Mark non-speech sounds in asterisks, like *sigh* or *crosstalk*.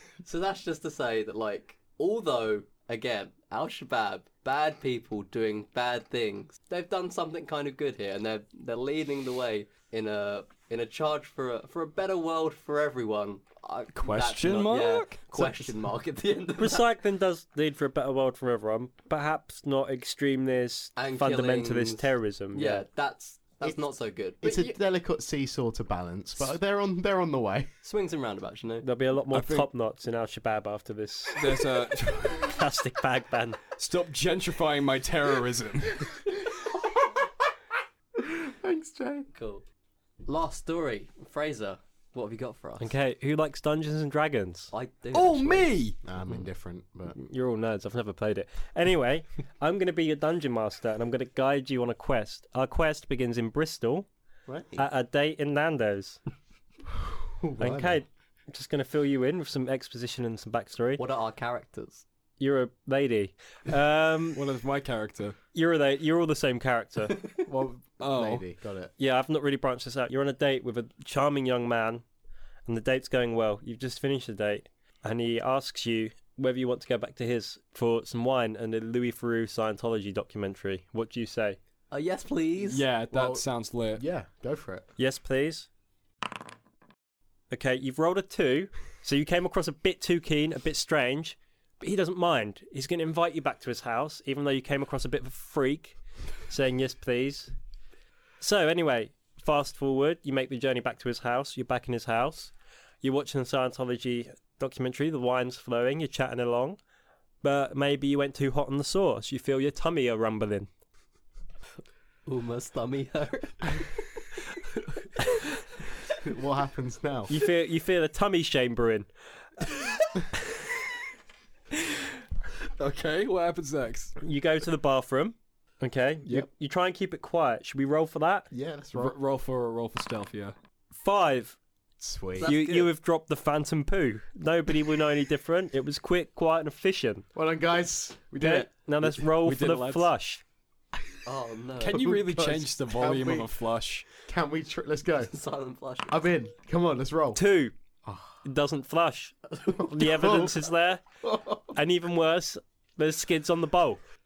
So that's just to say that, like, although, again, Al Shabaab, bad people doing bad things, they've done something kind of good here, and they're they're leading the way in a in a charge for a for a better world for everyone. I, that's Question not- yeah, mark? question mark at the end of that. Recycling does lead for a better world for everyone. Perhaps not extremist, And fundamentalist killings. terrorism. *laughs* Yeah, that's that's not so good. But it's a you- delicate seesaw to balance, but they're on they're on the way. swings and roundabouts, you know. There'll be a lot more I think- top knots in Al Shabaab after this *laughs* There's a *laughs* plastic bag ban. stop gentrifying my terrorism. Thanks, Jay. Cool. Last story, Fraser. What have you got for us? Okay, who likes Dungeons and Dragons? I do. Oh! actually. me! *laughs* I'm indifferent, but You're all nerds. I've never played it. *laughs* Anyway, I'm going to be your dungeon master and I'm going to guide you on a quest. Our quest begins in Bristol right. at a date in *laughs* Nando's. Blimey. Okay, I'm just going to fill you in with some exposition and some backstory. What are our characters? You're a lady. Um, What is my character? you're a la- you're all the same character. *laughs* Well, Oh. lady, got it. yeah, I've not really branched this out. You're on a date with a charming young man, and the date's going well. You've just finished the date, and he asks you whether you want to go back to his for some wine and a Louis Theroux Scientology documentary. What do you say? Uh, yes, please. Yeah, that Well- sounds lit. Yeah, go for it. Yes, please. Okay, you've rolled a two, so you came across a bit too keen, a bit strange, but he doesn't mind. He's going to invite you back to his house, even though you came across a bit of a freak, saying yes, please. So, anyway, fast forward, you make the journey back to his house, you're back in his house, you're watching the Scientology documentary, the wine's flowing, you're chatting along, but maybe you went too hot on the sauce, you feel your tummy a rumbling. Ooh, my stomach hurt. What happens now? You feel you feel a tummy shame brewing. Okay, what happens next? You go to the bathroom. Okay. You- Yep. You, try and keep it quiet. Should we roll for that? Yeah, that's R- right. roll for roll for stealth, yeah. Five. Sweet. That's you good. you have dropped the phantom poo. Nobody will know any different. It was quick, quiet, and efficient. Well done, guys. We did it. Now let's roll we for did it, the lads. flush. *laughs* Oh no. Can you really gosh, change the can volume of we- a flush? Can we? Tr- let's *laughs* go. Silent flush. I'm in. Come on, let's roll. Two. It doesn't *laughs* flush. The evidence is *laughs* there. And even worse, there's skids on the bowl.